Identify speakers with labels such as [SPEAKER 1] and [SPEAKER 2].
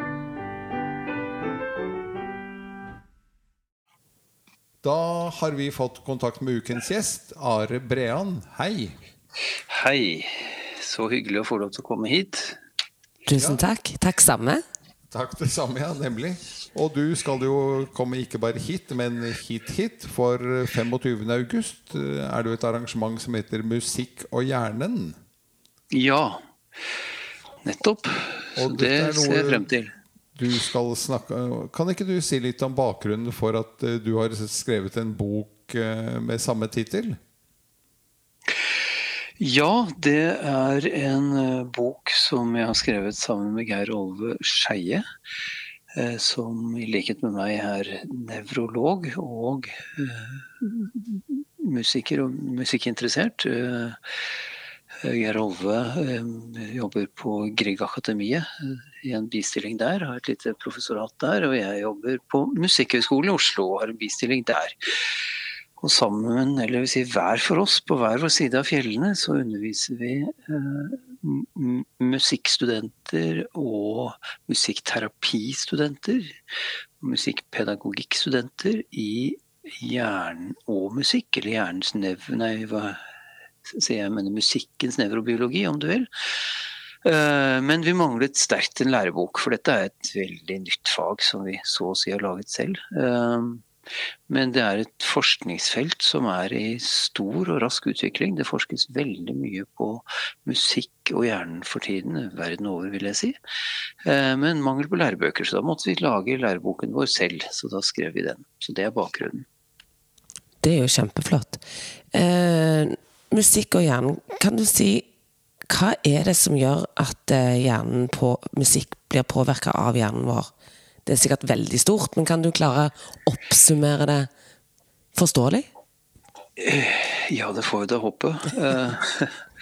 [SPEAKER 1] Da har vi fått kontakt med ukens gjest, Are Brean. Hei.
[SPEAKER 2] Hei. Så hyggelig å få lov til å komme hit.
[SPEAKER 3] Tusen takk. Takk samme.
[SPEAKER 1] Takk det samme, ja, nemlig. Og du skal jo komme ikke bare hit, men hit-hit. For 25. august eh, er det jo et arrangement som heter Musikk og hjernen.
[SPEAKER 2] Ja, nettopp.
[SPEAKER 1] Og
[SPEAKER 2] det
[SPEAKER 1] er
[SPEAKER 2] ser jeg frem til.
[SPEAKER 1] Du skal snakke Kan ikke du si litt om bakgrunnen for at eh, du har skrevet en bok eh, med samme tittel?
[SPEAKER 2] Ja, det er en bok som jeg har skrevet sammen med Geir Olve Skeie. Eh, Som i likhet med meg er nevrolog og eh, musiker og musikkinteressert. Eh, Geir Olve jobber på Grieg-akademiet i en bistilling der, har et lite professorat der. Og jeg jobber på Musikkhøgskolen i Oslo og har en bistilling der. Og sammen, eller vil si hver for oss, på hver vår side av fjellene, så underviser vi musikkstudenter og musikkterapistudenter, musikkpedagogikkstudenter i hjernen og musikk, eller hjernens nev... Nei, hva sier jeg, mener musikkens nevrobiologi, om du vil. Eh, Men vi manglet sterkt en lærebok, for dette er et veldig nytt fag som vi så å si har laget selv. Men det er et forskningsfelt som er i stor og rask utvikling. Det forskes veldig mye på musikk og hjernen for tiden, verden over vil jeg si. Eh, Men mangel på lærebøker, så da måtte vi lage læreboken vår selv. Så da skrev vi den. Så det er bakgrunnen.
[SPEAKER 3] Det er jo kjempeflott. Eh, musikk og hjernen, kan du si hva er det som gjør at eh, på musikk blir påvirka av hjernen vår? Det er sikkert veldig stort, men kan du klare å oppsummere det forståelig?
[SPEAKER 2] Ja, det får vi da håpe. Eh,